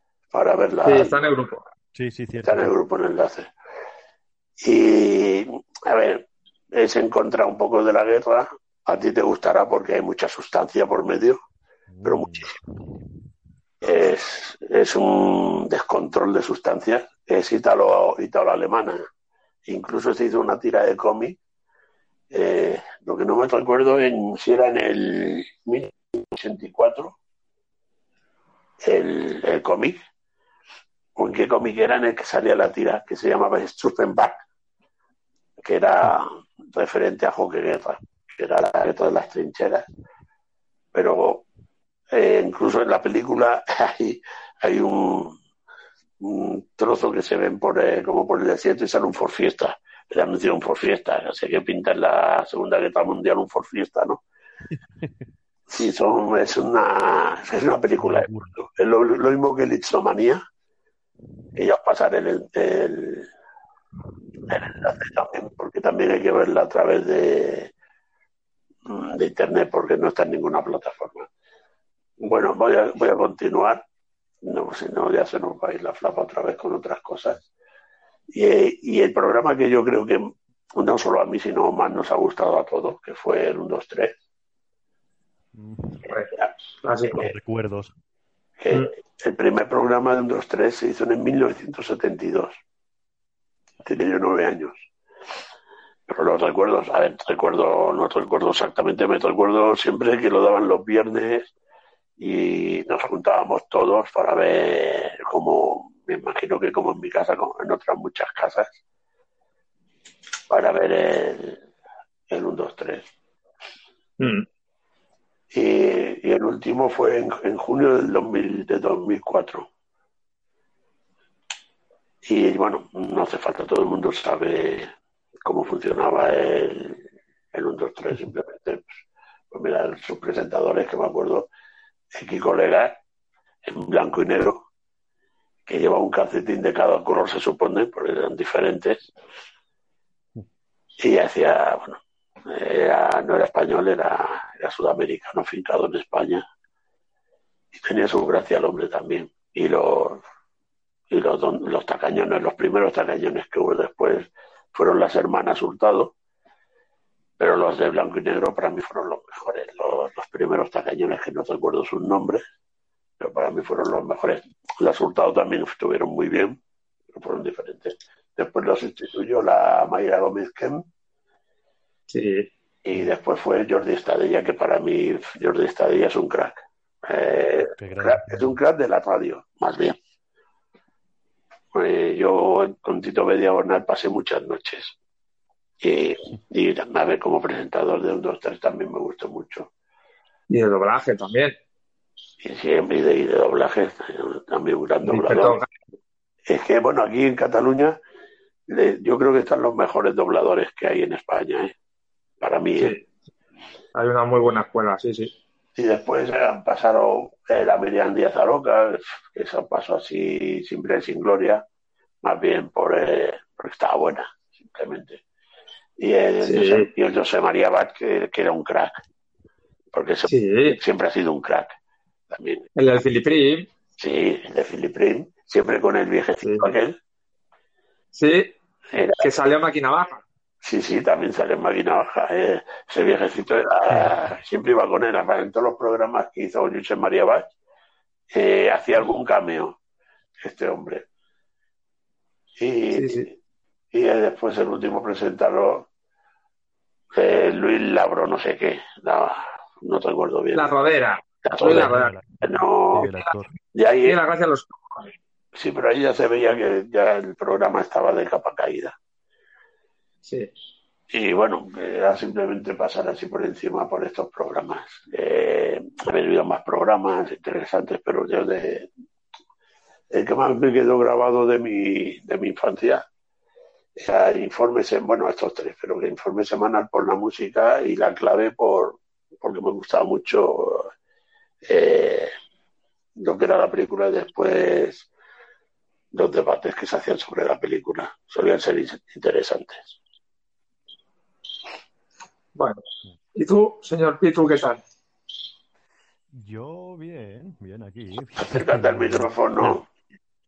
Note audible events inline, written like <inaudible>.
para verla. sí, está en el grupo. Sí, sí, cierto. Está en el grupo en enlace. Y, a ver, es en contra un poco de la guerra. A ti te gustará porque hay mucha sustancia por medio. Pero Mm. muchísimo. Es, es un descontrol de sustancias. Es italo, italo-alemana. Incluso se hizo una tira de cómic. Eh, lo que no me recuerdo en, si era en el 1984 el, el cómic o en qué cómic era en el que salía la tira que se llamaba Struppenbach que era referente a Joque Guerra que era la guerra de las trincheras pero eh, incluso en la película <laughs> hay, hay un, un trozo que se ven por eh, como por el desierto y sale un Ford Fiesta el anuncio de un Ford Fiesta así que pinta en la Segunda Guerra Mundial un Ford Fiesta ¿no? <laughs> Sí, son, es una es una película. Es lo, lo mismo que Lixomanía. Y ya os pasaré el, el, el enlace también, porque también hay que verla a través de, de internet, porque no está en ninguna plataforma. Bueno, voy a, voy a continuar. No, si no, ya se nos va a ir la flapa otra vez con otras cosas. Y, y el programa que yo creo que no solo a mí, sino más nos ha gustado a todos, que fue el 1, 2, 3. Mm. Clásico. Los recuerdos. que Mm. el primer programa de 1, 2, 3 se hizo en 1972. Tenía yo nueve años. Pero los recuerdos, a ver, recuerdo, no recuerdo exactamente, me recuerdo siempre que lo daban los viernes y nos juntábamos todos para ver como, me imagino que como en mi casa, como en otras muchas casas, para ver el, el 1, 2, 3. Mm. Y, y el último fue en, en junio del 2000, de 2004. Y bueno, no hace falta, todo el mundo sabe cómo funcionaba el, el 1, 2, 3, simplemente. Pues, pues mira, sus presentadores, que me acuerdo, Kiko Legar, en blanco y negro, que lleva un calcetín de cada color, se supone, porque eran diferentes. Y hacía, bueno, era, no era español, era, era sudamericano, fincado en España. Y tenía su gracia el hombre también. Y los, y los, los tacañones, los primeros tacañones que hubo después fueron las hermanas Hurtado, pero los de blanco y negro para mí fueron los mejores. Los, los primeros tacañones que no recuerdo sus nombres, pero para mí fueron los mejores. Las Hurtado también estuvieron muy bien, pero fueron diferentes. Después los sustituyó la Mayra Gómez Kem, Sí. y después fue Jordi Estadella, que para mí Jordi Estadella es un crack. Eh, crack- Es un crack de la radio, más bien. Eh, yo con Tito Bediagonal pasé muchas noches. Y, y a ver, como presentador de un 2, 3 también me gustó mucho. Y de doblaje también. Y siempre y de, y de doblaje, también un gran doblador. Es que, bueno, aquí en Cataluña le- yo creo que están los mejores dobladores que hay en España, ¿eh? Para mí, ¿eh? Sí. Hay una muy buena escuela, sí, sí. Y después eh, pasaron eh, la Miriam Díaz Aroca, que eso pasó así, simple y sin gloria, más bien por, eh, porque estaba buena, simplemente. Y el, Sí. Y el José María Bat, que, que era un crack, porque se- Sí. siempre ha sido un crack también. El del Filiprim. Sí, el de Filiprín, siempre con el viejecito Sí. aquel. Sí. Era- Que salió a máquina baja. sí, sí, también sale en máquina baja. eh. Ese viejecito era- siempre iba con él, en todos los programas que hizo José María Bach, eh, hacía algún cameo este hombre. Y, Sí, sí. y después el último presentador, eh, Luis Labro, no sé qué, no, no recuerdo bien. La rodera. La Luis Rodera, no, el actor. y ahí, Tiene la gracia de los. sí, pero ahí ya se veía que ya el programa estaba de capa caída. Sí. y bueno, era simplemente pasar así por encima por estos programas. Eh, ha habido más programas interesantes, pero yo de el que más me quedó grabado de mi, de mi infancia era informe, bueno, estos tres, pero que informe semanal por la música y la clave por porque me gustaba mucho eh, lo que era la película y después los debates que se hacían sobre la película solían ser interesantes. Bueno, ¿y tú, señor Pitu, qué tal? Yo bien, bien aquí. Acércate al <laughs> micrófono.